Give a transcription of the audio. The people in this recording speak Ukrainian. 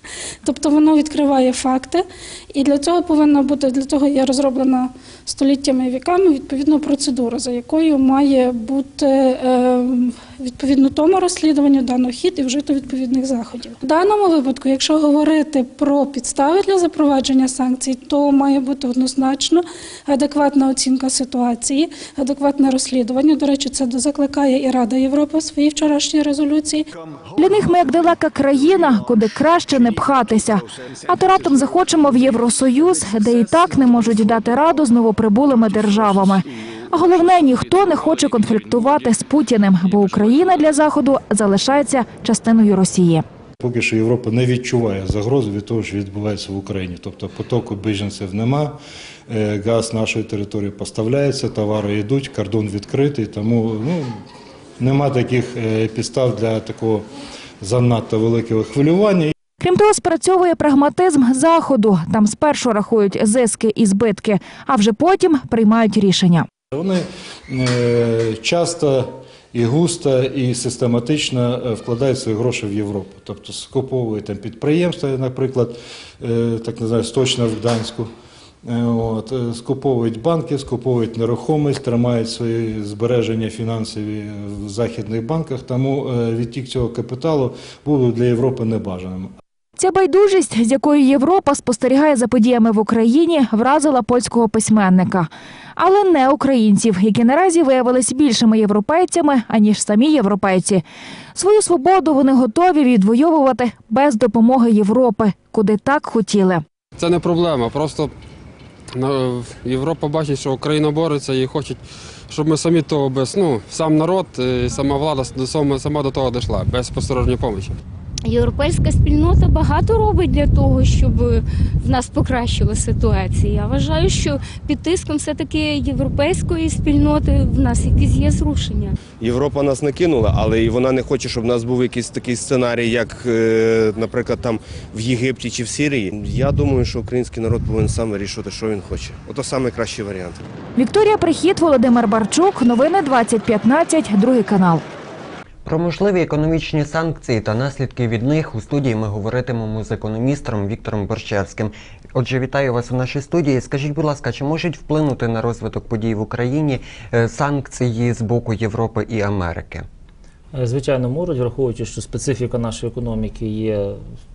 Тобто воно відкриває факти, і для цього повинна бути для того є розроблена століттями і віками відповідна процедура, за якою має бути е, відповідно тому розслідуванню дано хід і вжито відповідних заходів. В даному випадку, якщо говорити про підстави для запровадження санкцій, то має бути однозначно адекватна оцінка ситуації, адекватне розслідування. До речі, це закликає і Рада Європи в своїй вчорашній резолюції. Для них ми як далека країна, куди краще не пхатися. А то раптом захочемо в Євросоюз, де і так не можуть дати раду з новоприбулими державами. Головне, ніхто не хоче конфліктувати з Путіним, бо Україна для заходу залишається частиною Росії. Поки що Європа не відчуває загрози від того, що відбувається в Україні. Тобто потоку біженців нема, е, газ нашої території поставляється, товари йдуть, кордон відкритий, тому ну, нема таких е, підстав для такого занадто великого хвилювання. Крім того, спрацьовує прагматизм заходу. Там спершу рахують зиски і збитки, а вже потім приймають рішення. Вони е, часто і густо, і систематично е, вкладають свої гроші в Європу. Тобто скуповують там підприємства, наприклад, е, так не знаю, сточно в Гданську. От, скуповують банки, скуповують нерухомість, тримають свої збереження фінансові в західних банках, тому відтік цього капіталу був для Європи небажаним. Ця байдужість, з якою Європа спостерігає за подіями в Україні, вразила польського письменника. Але не українців, які наразі виявилися більшими європейцями, аніж самі європейці. Свою свободу вони готові відвоювати без допомоги Європи, куди так хотіли. Це не проблема. Просто Європа бачить, що Україна бореться і хоче, щоб ми самі того без ну, сам народ, і сама влада сама до того дійшла, без посторонньої допомоги. Європейська спільнота багато робить для того, щоб в нас покращила ситуація. Я вважаю, що під тиском все-таки європейської спільноти в нас якісь є зрушення. Європа нас не кинула, але і вона не хоче, щоб у нас був якийсь такий сценарій, як, е, наприклад, там в Єгипті чи в Сирії. Я думаю, що український народ повинен сам вирішувати, що він хоче. Ото найкращий варіант. Вікторія Прихід, Володимир Барчук. Новини 2015, другий канал. Про можливі економічні санкції та наслідки від них у студії ми говоритимемо з економістом Віктором Борщевським. Отже, вітаю вас у нашій студії. Скажіть, будь ласка, чи можуть вплинути на розвиток подій в Україні е, санкції з боку Європи і Америки? Е, Звичайно, можуть, враховуючи, що специфіка нашої економіки є